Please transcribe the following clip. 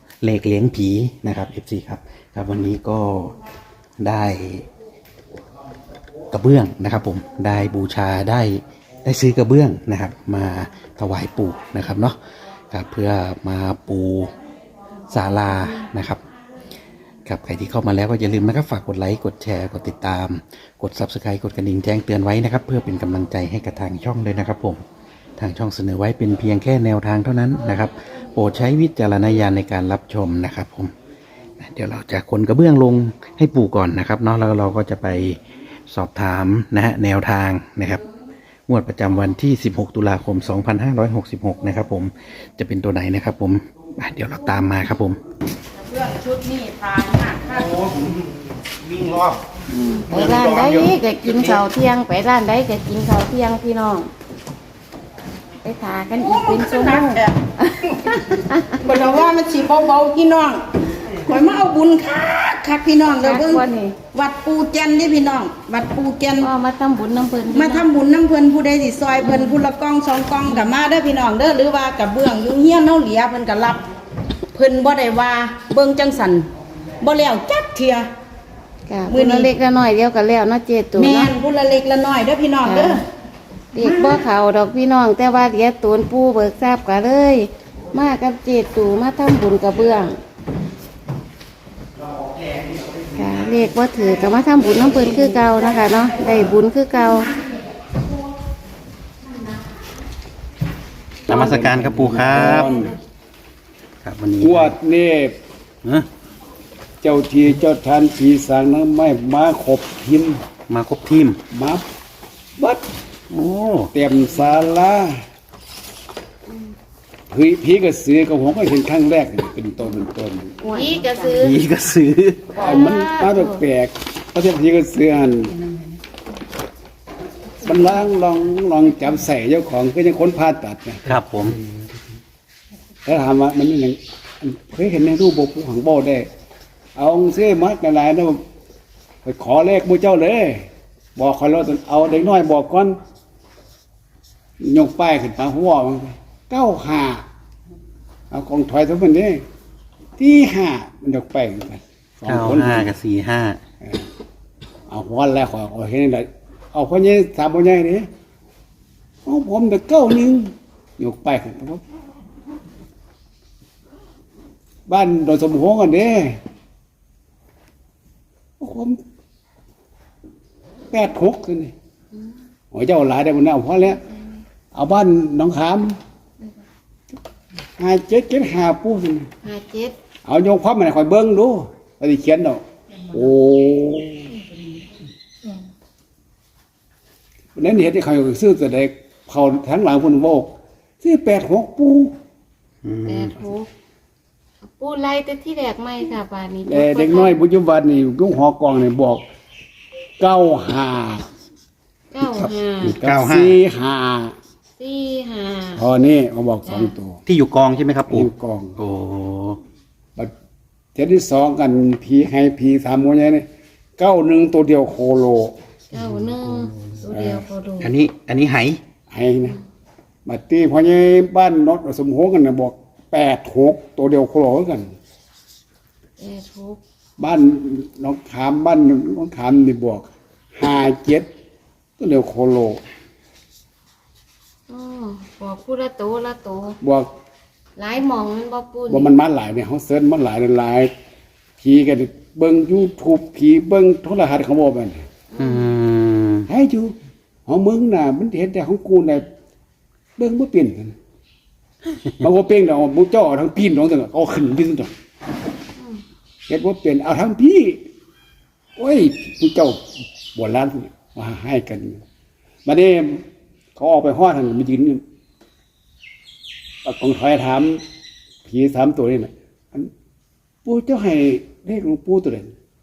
เลขเลี้ยงผีนะครับเอฟซีครับครับวันนี้ก็ได้กระเบื้องนะครับ ผมได้บูชาได้ได้ซื้อกระเบื้องนะครับ มาถวายปู่นะครับเนาะครับเพื่อมาปูศาลานะครับ ครับใครที่เข้ามาแล้วก็อย่าลืมนะครับฝากกดไลค์ กดแชร์ กดติดตาม กด Subscribe กดกระดิ่งแจ้งเตือนไว้นะครับ เพื่อเป็นกำลังใจให้กับทางช่องเลยนะครับผมทางช่องเสนอไว้เป็นเพียงแค่แนวทางเท่านั้นนะครับ โปรดใช้วิจารณญาณในการรับชมนะครับผมเดี๋ยวเราจะขนกระเบื้องลงให้ปู่ก่อนนะครับเนาะแล้วเราก็จะไปสอบถามนะฮะแนวทางนะครับงวดประจำวันที่ 16 ตุลาคม 2566 นะครับผมจะเป็นตัวไหนนะครับผมเดี๋ยวเราตามมาครับผม ชุดนี้ทานมากค่ะ โอ้ผมวิ่งรอบไปร้านใดก็กินข้าวเที่ยง ไปร้านใดก็กินข้าวเที่ยงพี่น้อง ไปทากันอีกเป็นชั่วโมนักงแอบบอกเราว่ามันสีเบาๆพี่น้องข่อยมาเอาบุญคักคักพี่น้องเดี๋ยวเบิ่งวันนี้วัดปูแก่นนี่พี่น้อง วัดปูแก่นก็มาทำบุญน้ำเพิ่นมาทำบุญน้ำเพิ่นผู้ใดสิซอยเพิ่นผู้ละกล้องสองกล้องกับมาเด้อพี่น้องเด้อหรือว่ากับเบื้องอยู่เฮียนเฮาเหลียเพิ่นก็รับ เพิ่นบ่ได้ว่าเบิ่งจังสันบ่แล้วจักเทีย ค่ะมื้มื้ออนี้ละเล็กละน้อยเดียวกันแล้วเนาะเจตูแม่เนาะ นผู้ละเล็กละน้อยเด้อพี่น้องเด้อเด็กบ่เขาดอกพี่น้องแต่ว่าเดี๋ยวตูนปูเบิกทราบกันเลย มากับเจตูมาทำบุญกระเบื้องค่ะเลขว่าถือกับมาทำบุญน้ำเพิ่นคือเก่านะคะเนาะได้บุญคือเก่า นมัสการครับปู่ครับ ครับวันนี้งวดนี้เอ้อเจ้าทีเจ้าทานผีสางนั้นไม่มาขบทิมมาครบทีม มาบัดโอ้เต็มศาลาผีผีกระสือกับผมก็เห็นครั้งแรกนี่เป็นต้นเป็นต้นผีกระซื้อผีกระสือไอ้มันมาแปลกๆเพราะที่ผีกระสือหันมันล้างลองลองจับใส่เจ้าของก็ยังค้นผ่าตัดนะครับผม แล้วถามว่ามันนี่ยังเคยเห็นในรูปบผู้หังโบได้ เอาเสื้อมัดกันหลายนะไปขอเลขมูเจ้าเลย บอกคอยเราเอาเด็กน้อยบอกก่อนยกป้ายขึ้นมาหัวมันเก้าห้าเอากองถอยทั้งหมดนี้ที่ห้ามันยกป้ายขึ้นไปสองเก้าคนห้ากับสี่ห้าเอาหัวแล้วขอเอาเห็นอะไรเอาพ่อใหญ่สามพ่อใหญ่นี่เอาผมเด็กเก้าหนึ่งยกป้ายขึ้นไปปุ๊ บบ้านโดนสมหงกันเด้ผมแปดหกสินี่โอ้ยเจ้าหลายได้บนนั้นเอาพอแล้ว เอาบ้านหน้องขามหาเจ็ดเจ็ดหาปูสิห้าเจ็ดเอาโยกพับมาให้คอยเบิ้งดูไปเขียนดอกโอ้นั่นเห็นที่เขาอยู่ซื้อแต่เด็กเขาทั้งหลังคนโบกซื้อแปดหกปูแปดหก ปูไล่แต่ที่แรกไม่ค่ะป่านนี้แต่เด็กน้อยปัจจุบันนี่ลุงหอกองนี่บอกเก้าห้าเก้าห้ากับสี่ห้าสี่ห้าพอนี่เขาบอกสองตัวที่อยู่กองใช่ไหมครับปูปู่กองโอ้บัดเจ็ดที่สองกันผีให้ผีสามโมงเย็นนี่เก้าหนึ่งตัวเดียวโคโลเก้าหนึ่งตัวเดียวพอดูอันนี้อันนี้ไหให้นะบัดตีพอใหญ่บ้านนอดสมโหงกันนะบอก แปดหกตัวเดียวโคโลกันแปดหกบ้านน้องขามบ้านน้องขามนี่บอกห้าเจ็ดตัวเดียวโคโลอ๋อบอกผู้ละโตวละโตวบอกหลายหมองมันบ่ปูว่ามันมาหลายเนี่ยเขาเซิร์ชมันหลายหลายผีกันเบิ้งยูทูบผีเบิ้งโทรทัศน์เขาบอกมันอืมให้อยู่ของมึงน่ะมันเห็นแต่ของกูน่ะเบิ้งบ่เปลี่ยน กันบางว่าเปลี่ยนดอกมึงเจ้าเอาทั้งปีนน้องจังเอาขึ้นพี่ซั่นดอกเฮ็ดบ่เปลี่ยนเอาทั้งพี่โอ้ยผู้เจ้าบ่ล้านว่าให้กันบัดนี้เขาออกไปฮอดทางมันยืนอยู่เอากองถอยถามผีสามตัวนี่น่ะอันปู่เจ้าให้เลขหลวงปู่ตัวใด